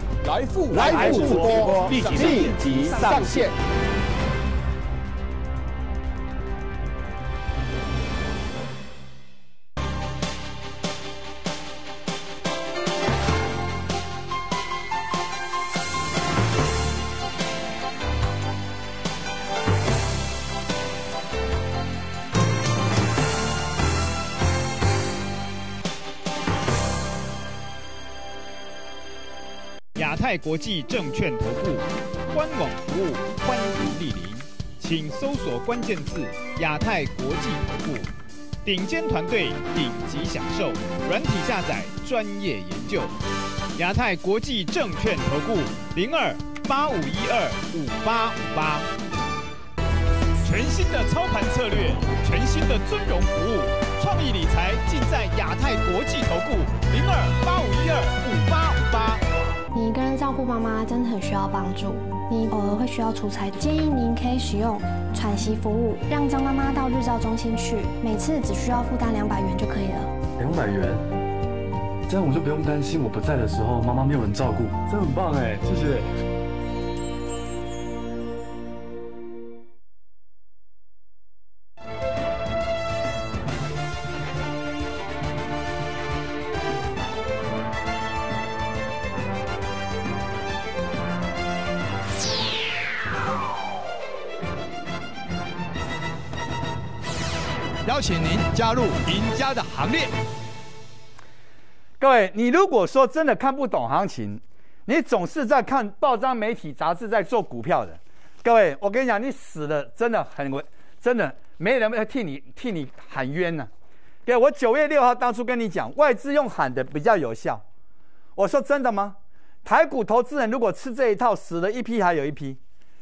，Life 直播，立即立即上线。亚太国际证券投顾官网服务欢迎莅临，请搜索关键字“亚太国际投顾”，顶尖团队，顶级享受，软体下载，专业研究。亚太国际证券投顾零二八五一二五八五八，全新的操盘策略，全新的尊荣服务，创意理财尽在亚太国际投顾零二八五一二五八五八。你一个人照顾妈妈真的很需要帮助，你偶尔会需要出差，建议您可以使用喘息服务，让张妈妈到日照中心去，每次只需要负担两百元就可以了。两百元，这样我就不用担心我不在的时候妈妈没有人照顾，这很棒哎，谢谢。加入赢家的行列。各位，你如果说真的看不懂行情，你总是在看报章、媒体、杂志在做股票的，各位，我跟你讲，你死了真的很，真的没人会替你替你喊冤呢。对，我九月六号当初跟你讲，外资用喊的比较有效。我说真的吗？台股投资人如果吃这一套，死了一批还有一批。